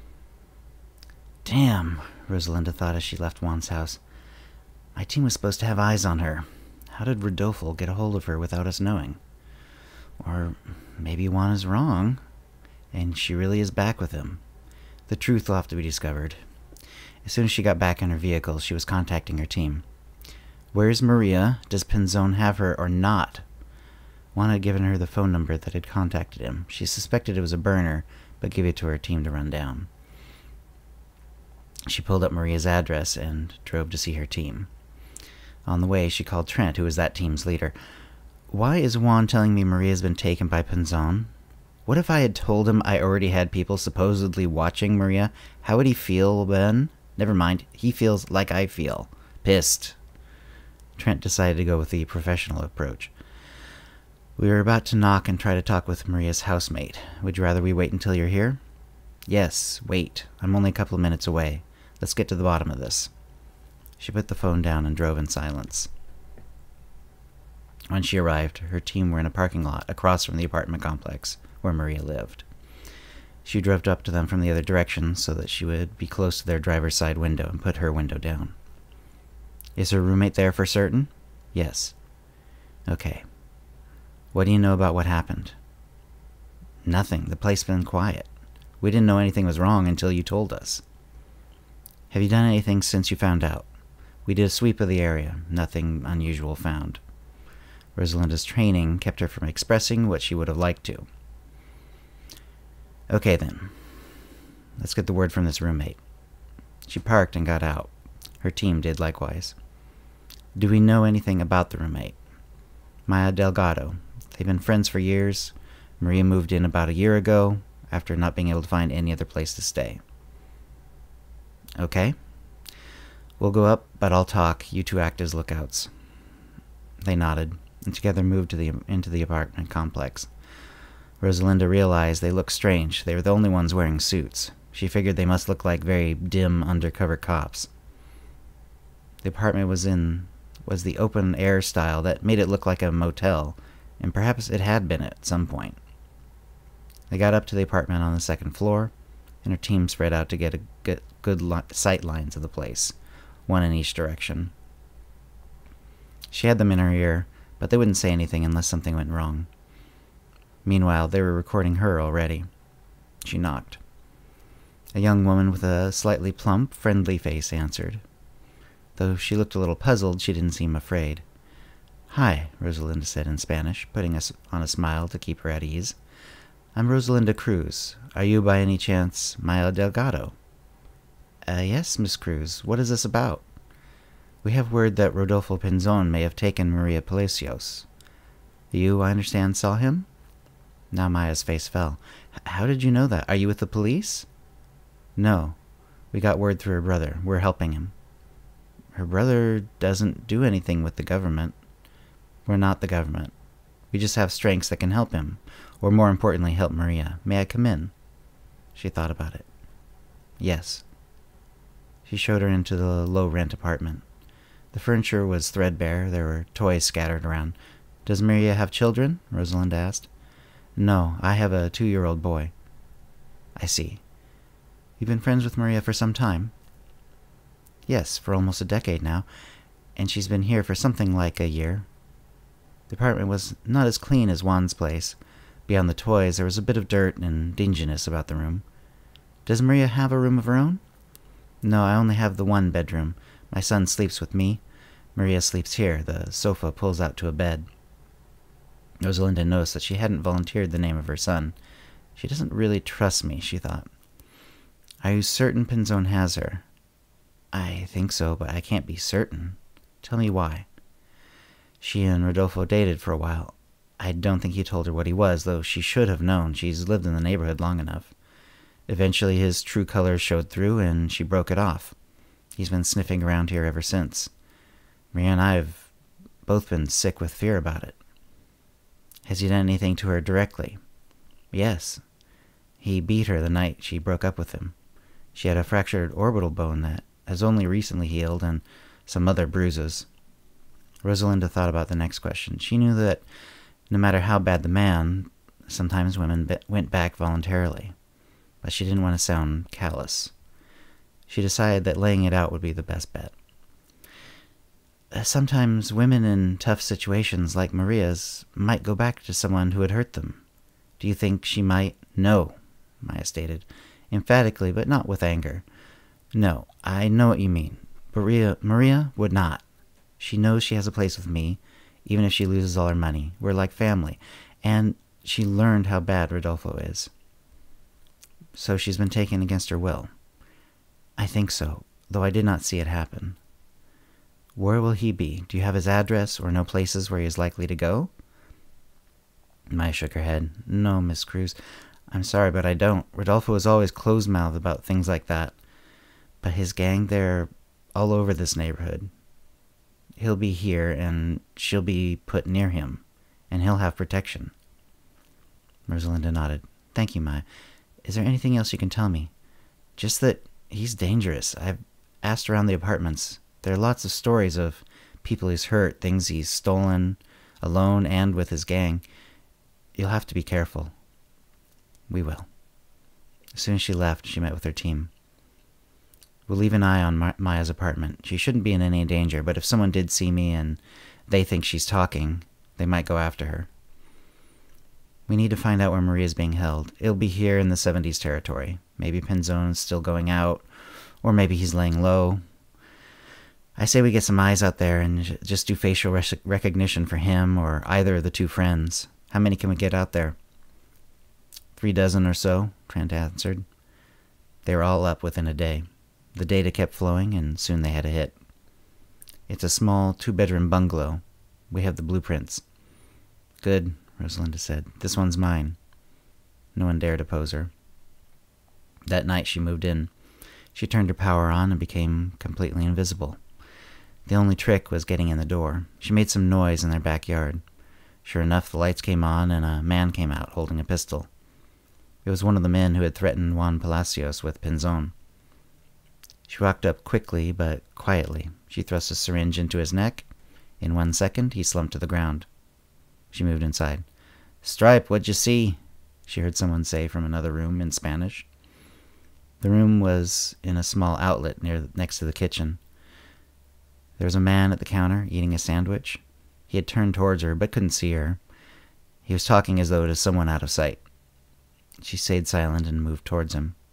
Damn, Rosalinda thought as she left Juan's house. My team was supposed to have eyes on her. How did Rodolfo get a hold of her without us knowing? Or maybe Juan is wrong, and she really is back with him. The truth will have to be discovered. As soon as she got back in her vehicle, she was contacting her team. Where's Maria? Does Pinzon have her or not? Juan had given her the phone number that had contacted him. She suspected it was a burner, but gave it to her team to run down. She pulled up Maria's address and drove to see her team. On the way, she called Trent, who was that team's leader. Why is Juan telling me Maria's been taken by Pinzon? What if I had told him I already had people supposedly watching Maria? How would he feel then? Never mind, he feels like I feel. Pissed. Trent decided to go with the professional approach. We were about to knock and try to talk with Maria's housemate. Would you rather we wait until you're here? Yes, wait. I'm only a couple of minutes away. Let's get to the bottom of this. She put the phone down and drove in silence. When she arrived, her team were in a parking lot across from the apartment complex where Maria lived. She drove up to them from the other direction so that she would be close to their driver's side window and put her window down. Is her roommate there for certain? Yes. Okay. What do you know about what happened? Nothing. The place been quiet. We didn't know anything was wrong until you told us. Have you done anything since you found out? We did a sweep of the area. Nothing unusual found. Rosalinda's training kept her from expressing what she would have liked to. Okay then. Let's get the word from this roommate. She parked and got out. Her team did likewise. Do we know anything about the roommate? Maya Delgado. They've been friends for years. Maria moved in about a year ago after not being able to find any other place to stay. Okay. We'll go up, but I'll talk. You two act as lookouts. They nodded, and together moved to the, into the apartment complex. Rosalinda realized they looked strange. They were the only ones wearing suits. She figured they must look like very dim undercover cops. The apartment was in was the open air style that made it look like a motel, and perhaps it had been at some point. They got up to the apartment on the second floor, and her team spread out to get a good, good li- sight lines of the place, one in each direction. She had them in her ear, but they wouldn't say anything unless something went wrong. Meanwhile, they were recording her already. She knocked. A young woman with a slightly plump, friendly face answered. Though she looked a little puzzled, she didn't seem afraid. Hi, Rosalinda said in Spanish, putting us on a smile to keep her at ease. I'm Rosalinda Cruz. Are you by any chance Maya Delgado? Uh, yes, Miss Cruz. What is this about? We have word that Rodolfo Pinzon may have taken Maria Palacios. You, I understand, saw him? Now Maya's face fell. How did you know that? Are you with the police? No. We got word through her brother. We're helping him. Her brother doesn't do anything with the government. We're not the government. We just have strengths that can help him, or more importantly, help Maria. May I come in? She thought about it. Yes. She showed her into the low rent apartment. The furniture was threadbare. There were toys scattered around. Does Maria have children? Rosalinda asked. No, I have a two year old boy. I see. You've been friends with Maria for some time? Yes, for almost a decade now, and she's been here for something like a year. The apartment was not as clean as Juan's place. Beyond the toys, there was a bit of dirt and dinginess about the room. Does Maria have a room of her own? No, I only have the one bedroom. My son sleeps with me. Maria sleeps here. The sofa pulls out to a bed. Rosalinda noticed that she hadn't volunteered the name of her son. She doesn't really trust me, she thought. Are you certain Pinzon has her? I think so, but I can't be certain. Tell me why. She and Rodolfo dated for a while. I don't think he told her what he was, though she should have known. She's lived in the neighborhood long enough. Eventually, his true colors showed through, and she broke it off. He's been sniffing around here ever since. Maria and I have both been sick with fear about it. Has he done anything to her directly? Yes. He beat her the night she broke up with him. She had a fractured orbital bone that has only recently healed, and some other bruises. Rosalinda thought about the next question. She knew that no matter how bad the man, sometimes women went back voluntarily, but she didn't want to sound callous. She decided that laying it out would be the best bet. Sometimes women in tough situations like Maria's might go back to someone who had hurt them. Do you think she might? No, Maya stated, emphatically, but not with anger. No, I know what you mean. Maria, Maria would not. She knows she has a place with me, even if she loses all her money. We're like family. And she learned how bad Rodolfo is. So she's been taken against her will. I think so, though I did not see it happen. Where will he be? Do you have his address or know places where he is likely to go? Maya shook her head. No, Miss Cruz. I'm sorry, but I don't. Rodolfo is always close mouthed about things like that. But his gang, they're all over this neighborhood. He'll be here, and she'll be put near him, and he'll have protection. Rosalinda nodded. Thank you, Maya. Is there anything else you can tell me? Just that he's dangerous. I've asked around the apartments. There are lots of stories of people he's hurt, things he's stolen, alone and with his gang. You'll have to be careful. We will. As soon as she left, she met with her team. We'll leave an eye on Ma- Maya's apartment. She shouldn't be in any danger, but if someone did see me and they think she's talking, they might go after her. We need to find out where Maria's being held. It'll be here in the 70s territory. Maybe Pinzon's still going out, or maybe he's laying low. I say we get some eyes out there and just do facial recognition for him or either of the two friends. How many can we get out there? Three dozen or so, Trent answered. They were all up within a day. The data kept flowing, and soon they had a hit. It's a small two bedroom bungalow. We have the blueprints. Good, Rosalinda said. This one's mine. No one dared oppose her. That night she moved in. She turned her power on and became completely invisible. The only trick was getting in the door. She made some noise in their backyard. Sure enough, the lights came on and a man came out holding a pistol. It was one of the men who had threatened Juan Palacios with Pinzon. She walked up quickly but quietly. She thrust a syringe into his neck. In one second, he slumped to the ground. She moved inside. Stripe, what'd you see? She heard someone say from another room in Spanish. The room was in a small outlet near next to the kitchen. There was a man at the counter eating a sandwich. He had turned towards her, but couldn't see her. He was talking as though to someone out of sight. She stayed silent and moved towards him.